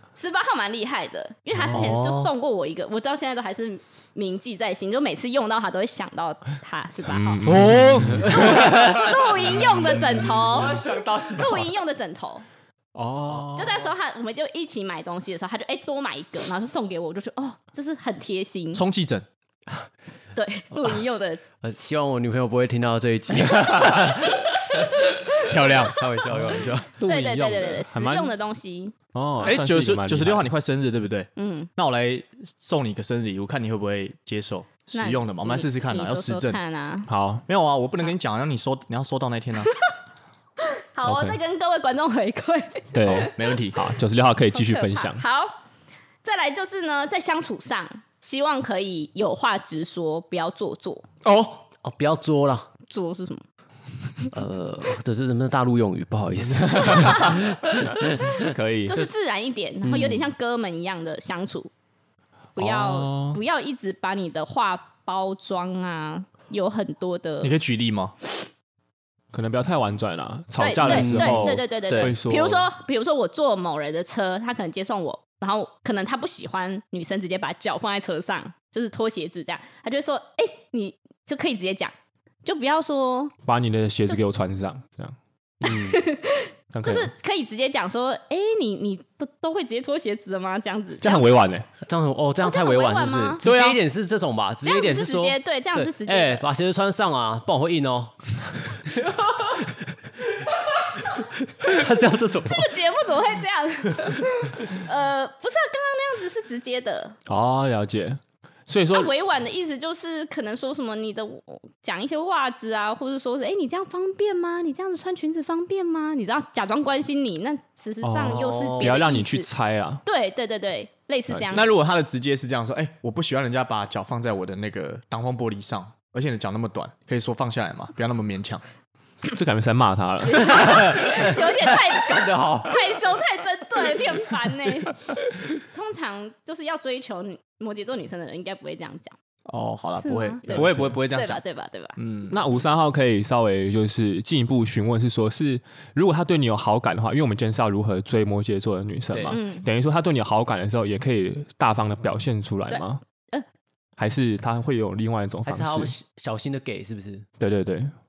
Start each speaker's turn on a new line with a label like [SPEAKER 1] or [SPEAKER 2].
[SPEAKER 1] 十八号蛮厉害的，因为他之前就送过我一个，我到现在都还是铭记在心，就每次用到它都会想到它十八号
[SPEAKER 2] 哦，
[SPEAKER 1] 露营用的枕头，
[SPEAKER 3] 想到是
[SPEAKER 1] 露营用的枕头。
[SPEAKER 4] 哦
[SPEAKER 1] 就那时候他，我们就一起买东西的时候，他就哎、多买一个，然后就送给我，我就觉得哦，就是很贴心。
[SPEAKER 2] 充气枕，
[SPEAKER 1] 对，露营用的
[SPEAKER 3] 呃，希望我女朋友不会听到这一集，
[SPEAKER 2] 漂亮。
[SPEAKER 4] 开玩笑，开玩笑。
[SPEAKER 1] 对对对对对对，
[SPEAKER 4] 还
[SPEAKER 1] 实
[SPEAKER 4] 蛮
[SPEAKER 1] 用的东西，
[SPEAKER 4] 哦，
[SPEAKER 2] 哎，
[SPEAKER 4] 算是
[SPEAKER 2] 九
[SPEAKER 4] 一
[SPEAKER 2] 十
[SPEAKER 4] 个蛮厉害
[SPEAKER 2] 九十六号你快生日对不对？
[SPEAKER 1] 嗯，
[SPEAKER 2] 那我来送你一个生日礼物，看你会不会接受实
[SPEAKER 1] 那
[SPEAKER 2] 用的嘛？我们来
[SPEAKER 1] 你
[SPEAKER 2] 试试看啦，
[SPEAKER 1] 你
[SPEAKER 2] 要
[SPEAKER 1] 说
[SPEAKER 2] 实
[SPEAKER 1] 说
[SPEAKER 2] 证。
[SPEAKER 1] 看啊。
[SPEAKER 4] 好，
[SPEAKER 2] 没有啊，我不能跟你讲，让你收，你要收到那天啊。
[SPEAKER 1] 好，我
[SPEAKER 4] OK
[SPEAKER 1] 再跟各位观众回馈，
[SPEAKER 4] 对，
[SPEAKER 2] 没问题。
[SPEAKER 4] 好，九十六号可以继续分享
[SPEAKER 1] 可。怕好，再来就是呢，在相处上，希望可以有话直说，不要做作。
[SPEAKER 2] 哦，
[SPEAKER 3] 哦，不要作了。
[SPEAKER 1] 作是什么？
[SPEAKER 3] 呃，这是能不能大陆用语？不好意 思，
[SPEAKER 4] 可以
[SPEAKER 1] 就，是自然一点，然后有点像哥们一样的相处，不要、
[SPEAKER 4] 哦
[SPEAKER 1] 不要一直把你的话包装啊，有很多的
[SPEAKER 2] 你可以举例吗？
[SPEAKER 4] 可能不要太婉转了。吵
[SPEAKER 1] 对
[SPEAKER 4] 架的
[SPEAKER 1] 对
[SPEAKER 4] 时候，
[SPEAKER 1] 对对对对对
[SPEAKER 4] 会
[SPEAKER 1] 对，
[SPEAKER 4] 说
[SPEAKER 1] 比如说比如说我坐某人的车，他可能接送我，然后可能他不喜欢女生直接把脚放在车上，就是脱鞋子这样，他就会说，哎、你就可以直接讲，就不要说，
[SPEAKER 4] 把你的鞋子给我穿上，这 样。嗯，这样可
[SPEAKER 1] 就
[SPEAKER 4] 以
[SPEAKER 1] 是
[SPEAKER 4] 吗
[SPEAKER 1] 可以直接讲说，哎、你你都都会直接脱鞋子的吗？这样子，
[SPEAKER 4] 这样很委婉呢。
[SPEAKER 3] 这样很哦，这样
[SPEAKER 1] 哦这
[SPEAKER 3] 太
[SPEAKER 1] 样很
[SPEAKER 3] 委
[SPEAKER 1] 委
[SPEAKER 3] 婉是
[SPEAKER 1] 婉
[SPEAKER 3] 不是
[SPEAKER 1] 吗？
[SPEAKER 3] 直
[SPEAKER 2] 对啊
[SPEAKER 3] 接一点是这种吧，
[SPEAKER 1] 这
[SPEAKER 3] 直接一
[SPEAKER 1] 样
[SPEAKER 3] 点
[SPEAKER 1] 子是直
[SPEAKER 3] 说，
[SPEAKER 1] 接对，这样
[SPEAKER 3] 对
[SPEAKER 1] 是直接
[SPEAKER 3] 哎，
[SPEAKER 1] 的。
[SPEAKER 3] 把鞋子穿上啊，不然我会硬哦。他是要这种吗
[SPEAKER 1] 这个节目怎么会这样？ 呃，不是啊，刚刚那样子是直接的，
[SPEAKER 4] 哦，了解。所以
[SPEAKER 1] 他、
[SPEAKER 4] 说，
[SPEAKER 1] 委婉的意思就是可能说什么你的讲一些袜子啊，或者说是哎、诶你这样方便吗？你这样子穿裙子方便吗？你知道假装关心你，那事实上又是别的意思、
[SPEAKER 4] 哦不要让你去猜啊。
[SPEAKER 1] 对对对对，类似这样。
[SPEAKER 2] 那如果他的直接是这样说，哎，我不喜欢人家把脚放在我的那个挡风玻璃上，而且你脚那么短，可以说放下来嘛，不要那么勉强。
[SPEAKER 4] 这感觉是在骂他了。
[SPEAKER 1] 有点太，
[SPEAKER 3] 干得好
[SPEAKER 1] 太凶太针对，你很烦呢、 通常就是要追求女摩羯座女生的人，应该不会这样讲，
[SPEAKER 2] 哦，好了，
[SPEAKER 1] 是
[SPEAKER 2] 不会
[SPEAKER 1] 吗，对
[SPEAKER 2] 不会，不会，不会这样
[SPEAKER 1] 对吧？
[SPEAKER 2] 讲。嗯
[SPEAKER 1] 对吧？对吧？
[SPEAKER 4] 那五三号可以稍微就是进一步询问，是说是如果他对你有好感的话，因为我们今天是要如何追摩羯座的女生嘛，
[SPEAKER 3] 对
[SPEAKER 1] 嗯
[SPEAKER 4] 等于说他对你有好感的时候，也可以大方的表现出来吗？
[SPEAKER 1] 对呃
[SPEAKER 4] 还是他会有另外一种
[SPEAKER 3] 还
[SPEAKER 4] 方
[SPEAKER 3] 是他要
[SPEAKER 4] 式？
[SPEAKER 3] 小小心的给，是不是？
[SPEAKER 4] 对对对，